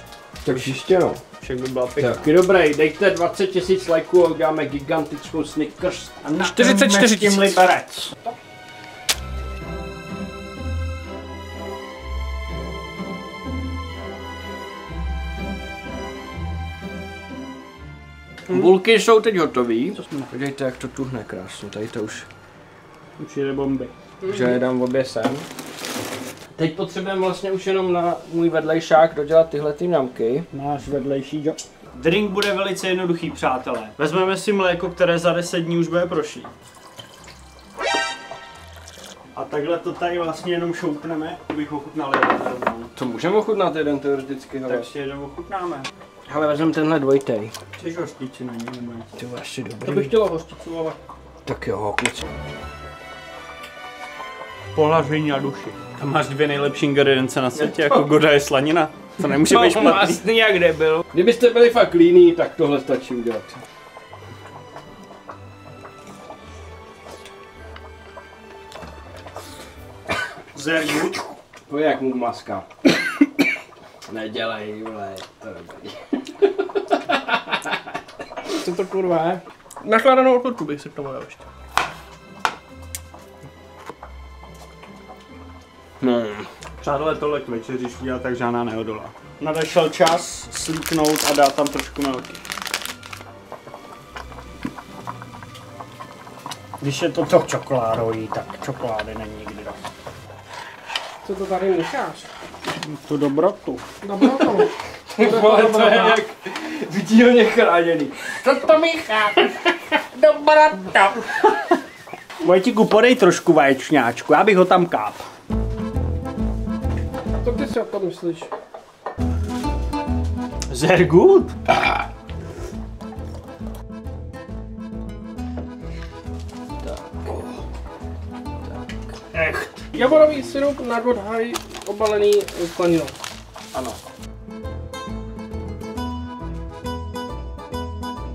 tak příště no. Však by byla pěkná. Taky dobrý, dejte 20 tisíc lajků a uděláme gigantickou Snickers. A na 44 tím tisíc. liberec. Bulky jsou teď hotový. Podívejte, jak to tuhne krásně, tady to už. Už jde bomby. že je dám obě sem. Teď potřebujeme vlastně už jenom na můj vedlejšák dodělat tyhle ty mňamky. Náš vedlejší jo. Drink bude velice jednoduchý, přátelé. Vezmeme si mléko, které za 10 dní už bude prošlý. A takhle to tady vlastně jenom šoupneme, abych ochutnal jeden. To můžeme ochutnat jeden teoreticky, hele. Tak si jeden ochutnáme. Hele, vezmeme tenhle dvojtej. Chceš hořtiči na ní nebo něco? To je asi dobrý. To bych chtělo hořčicu, ale Tak jo, kluci. Pohlaření na duši. Tam máš dvě nejlepší ingredience na světě, jako goda je slanina. To nemůže být špatný. masný jak debil. Kdybyste byli fakt líní, tak tohle stačí udělat. Zergu. To je jak mu maska. Nedělej, vole, to je dobrý. co to kurva je? Nakládanou okurku bych si k tomu dal ještě. No, Přátelé, tohle k večeři udělat, tak žádná neodolá. Nadešel čas slíknout a dát tam trošku melky. Když je to to čokoládový, tak čokolády není nikdy dost. Co to tady necháš? Tu dobrotu. Dobro to. vole, to je jak v dílně chráněný. Co to míchá? Dobro to. Vojtíku, podej trošku vaječňáčku, já bych ho tam káp. Co ty si o tom myslíš? Sehr gut. Echt. Javorový syrup na God High obalený slaninou. Ano.